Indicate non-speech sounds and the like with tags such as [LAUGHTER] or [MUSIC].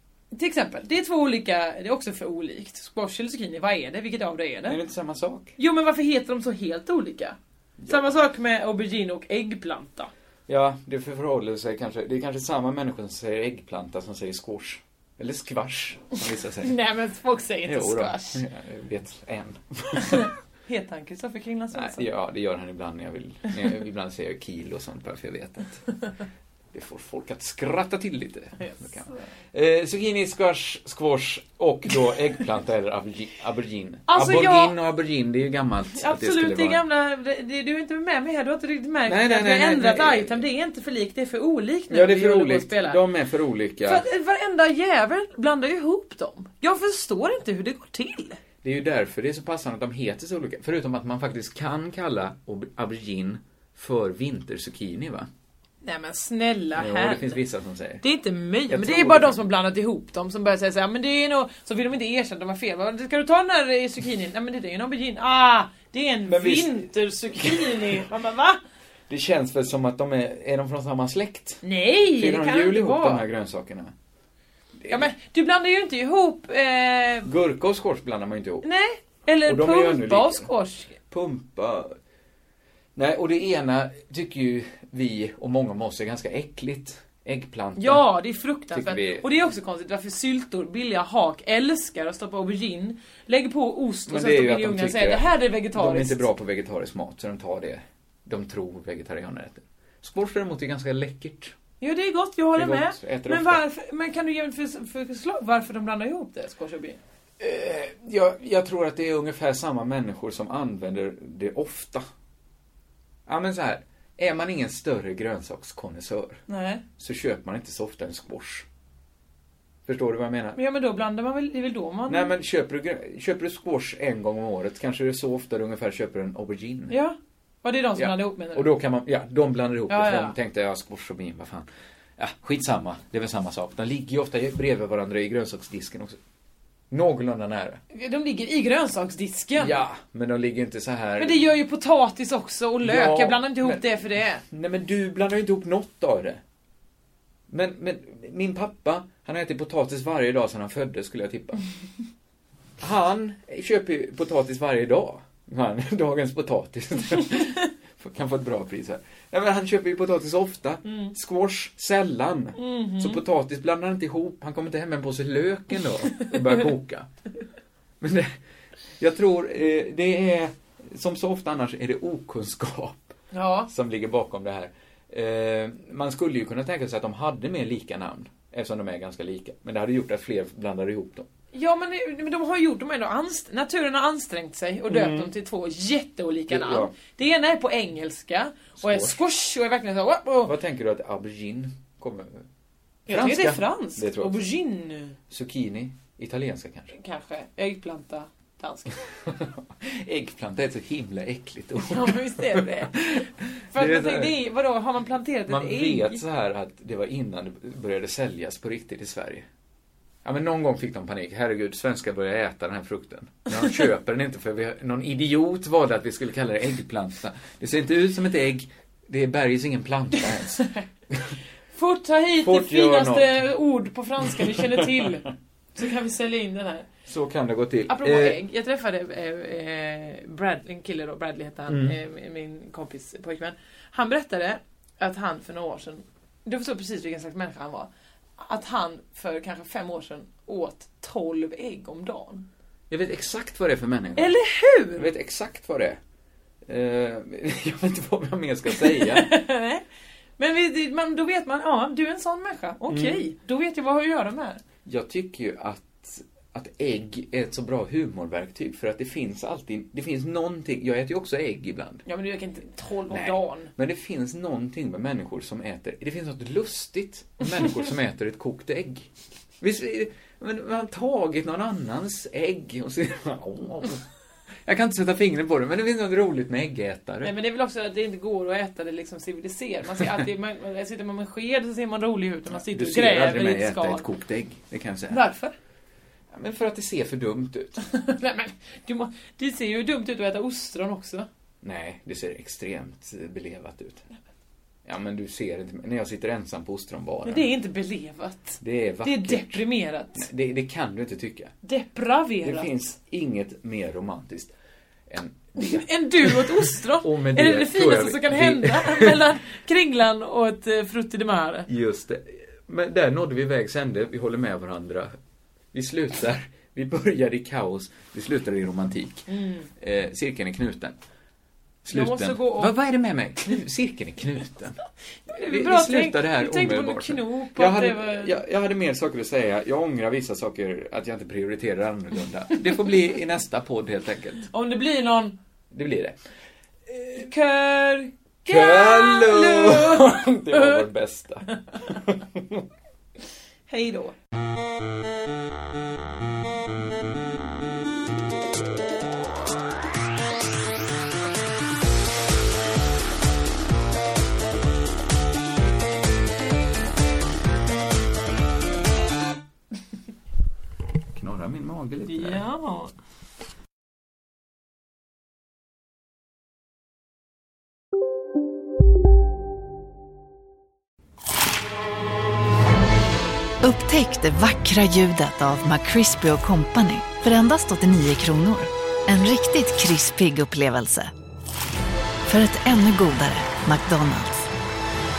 Till exempel, det är två olika, det är också för olikt. Squash eller zucchini, vad är det? Vilket av det är Är det det? inte samma sak? Jo men varför heter de så helt olika? Samma sak med aubergine och äggplanta. Ja, det förhåller sig kanske. Det är kanske samma människor som säger äggplanta som säger squash. Eller squash, som vissa säger. Nej men folk säger inte Jo då. squash. Jag vet en. Heter han Kristoffer Kringland Nej, Svensson? ja, det gör han ibland när jag vill. När jag, ibland säger jag kil och sånt bara för jag vet [LAUGHS] att det får folk att skratta till lite. Då kan man. Eh, zucchini, squash, squash och då äggplanta eller aubergi- aubergine. Alltså, jag- aubergine och aubergine, det är ju gammalt. att Absolut, skulle det, vara- gamla, det, det, du är inte med mig här, du har inte riktigt märkt Nej, nej, att vi nej, har nej, ändrat nej. item. Det är inte för likt, det är för olikt nu. Ja, det är vi för håller på att olikt. spela. De är för olika. För att eh, varenda jävel blandar ju ihop dem. Jag förstår inte hur det går till. Det är ju därför det är så passande att de heter så olika. Förutom att man faktiskt kan kalla ob- aubergine för vinterzucchini, va? Nej men snälla Jo, här. det finns vissa som säger. Det är inte mig, Jag men det tror är bara det. de som har blandat ihop dem som börjar säga såhär, men det är nog... Så vill de inte erkänna att de har fel. Bara, Ska du ta den här eh, zucchinin? Nej men det är ju en aubergine. Ah! Det är en Men visst- vinterzucchini. Man bara, va? Det känns väl som att de är, är de från samma släkt? Nej! Firar det de kan jul inte ihop de vara. här grönsakerna? Ja men du blandar ju inte ihop... Eh, Gurka och squash blandar man ju inte ihop. Nej, eller Och de är ju ännu pumpa och lika. squash. Pumpa... Nej, och det ena tycker ju vi och många av oss är ganska äckligt. Äggplanta. Ja, det är Tycker fruktansvärt. vi- Och det är också konstigt varför syltor, billiga hak, älskar att stoppa aubergine, lägger på ost och Men sen det är ju stoppar att in i de ugnen och tycker... säger det här är De är vegetariskt. inte bra på vegetarisk mat, så de tar det. De tror vegetarianer äter. Squash däremot är ganska läckert. Ja, det är gott, jag håller Det är med. gott, äter Men, ofta. varför, men kan du ge mig för, för förslag varför de blandar ihop det, squash och aubergine? Jag, jag tror att det är ungefär samma människor som använder det ofta. Ja, men så här. Är man ingen större grönsakskonnässör Nej. så köper man inte så ofta en squash. Förstår du vad jag menar? Men ja, men då blandar man väl, det är väl då man... Nej men köper du, grö- köper du squash en gång om året kanske det är så ofta du ungefär köper en aubergine. Ja. Ja, det är de som Ja. blandar ihop menar du? Och då kan man, ja de blandar ihop Ja, det för ja. de tänkte ja squash och aubergine, vad fan. Ja, skitsamma, det är väl samma sak. De ligger ju ofta bredvid varandra i grönsaksdisken också. Någorlunda nära. De ligger i grönsaksdisken. Ja, men de ligger inte så här. Men det gör ju potatis också och lök, Ja, jag blandar inte ihop men- det för det. Nej men du blandar ju inte ihop något av det. Men, men min pappa, han har ätit potatis varje dag sedan han föddes skulle jag tippa. Han köper ju potatis varje dag. Han, [LAUGHS] dagens potatis. [LAUGHS] kan få ett bra pris här. Nej, men han köper ju potatis ofta. Squash sällan. Så potatis blandar han inte ihop. Han kommer inte hem med en påse lök en dag och börjar koka. Men det, jag tror eh, det är, som så ofta annars, är det okunskap Ja. som ligger bakom det här. Eh, man skulle ju kunna tänka sig att de hade mer lika namn, eftersom de är ganska lika. Men det hade gjort att fler blandade ihop dem. Ja men, men de har gjort, de har ändå anst- naturen har ansträngt sig och döpt Mm. dem till två jätteolika Ja. namn. Det ena är på engelska och är squash och är verkligen så här, "Wow, wow." Vad tänker du att aubergine kommer... Jag tycker det är Franska. franskt. Det tror jag också. Aubergine Zucchini? Italienska kanske? [LAUGHS] kanske. Äggplanta. Dansk. Äggplanta är ett så himla äckligt ord. Ja men visst är det det. För att Det är man så här- tänker, det är, vadå, har man planterat ett Man ägg? vet så här att det var innan det började säljas på riktigt i Sverige. Ja men någon gång fick de panik. Herregud, svenskar börjar äta den här frukten. Men [LAUGHS] de köper den inte för vi, har- någon idiot valde att vi skulle kalla [LAUGHS] det äggplanta. Det ser inte ut som ett ägg. Det är bergs ingen planta ens. Fort ta hit Fort det gör finaste ord på franska ni känner till. Så kan vi sälja in den här. Så kan det gå till. Apropå Eh, ägg, jag träffade eh, eh, Brad, en kille då, Bradley hette han, Mm. eh, min kompis pojkvän. Han berättade att han för några år sedan, du förstår precis vilken slags människa han var. Att han för kanske fem år sedan åt 12 ägg om dagen. Jag vet exakt vad det är för människa. Eller hur? Jag vet exakt vad det är. Eh, [LAUGHS] jag vet inte vad jag mer ska säga. [LAUGHS] Nej. Men vi, det- man, då vet man, ja du är en sån människa, okej. Mm. Då vet jag vad jag gör göra med. Jag tycker ju att, att ägg är ett så bra humorverktyg för att det finns alltid, det finns någonting, jag äter ju också ägg ibland. Ja men du kan inte 12 om Nej. dagen. Men det finns någonting med människor som äter, det finns något lustigt med människor som äter ett kokt ägg. Visst, är det- men man har tagit någon annans ägg [LAUGHS] och så åh. Jag kan inte sätta fingret på det, men det finns något roligt med äggätare. Nej men det är väl också att det inte går att äta det liksom civiliserat. Man ser alltid, man, man, sitter man med en sked så ser man rolig ut och man sitter Du och ser gräver aldrig mig i ett äta skal. ett kokt ägg, det kan jag säga. Varför? [LAUGHS] Ja, Men för att det ser för dumt ut. Nej, men, du, må, det ser ju dumt ut att äta ostron också. Nej, det ser extremt eh, belevat ut. Ja, men du ser inte. När jag sitter ensam på ostronbaren. Men det är inte belevat. Det är Det är vackert. deprimerat. Nej, det, det kan du inte tycka. Depraverat. Det finns inget mer romantiskt än [LAUGHS] det. En du åt [LAUGHS] ostron. Och med är det tror det finaste jag- som kan Oh, det- hända [LAUGHS] mellan Kringlan och ett eh, Frutti di Mare? Just det. Men där nådde vi vägs ände. Vi håller med varandra. Vi slutar. Vi började i kaos. Vi slutade i romantik. Mm. Eh, cirkeln är knuten. Jag Sluten. måste gå och- Vad, vad är det med mig? Knu- Cirkeln är knuten. Vi, vi pratar- slutar det här vi tänkte på omedelbart. någon knop och jag, att hade, det var- jag, jag hade mer saker att säga. Jag ångrar vissa saker att jag inte prioriterar annorlunda. Det får bli i nästa podd helt enkelt. Om det blir någon Det blir [LAUGHS] det. kör... [LAUGHS] Kallo! Det var vårt bästa. Hej då. Knorrar min mage lite. där. Ja. Upptäck det vackra ljudet av McCrispy Company för endast 89 kronor. En riktigt krispig upplevelse. För ett ännu godare McDonalds.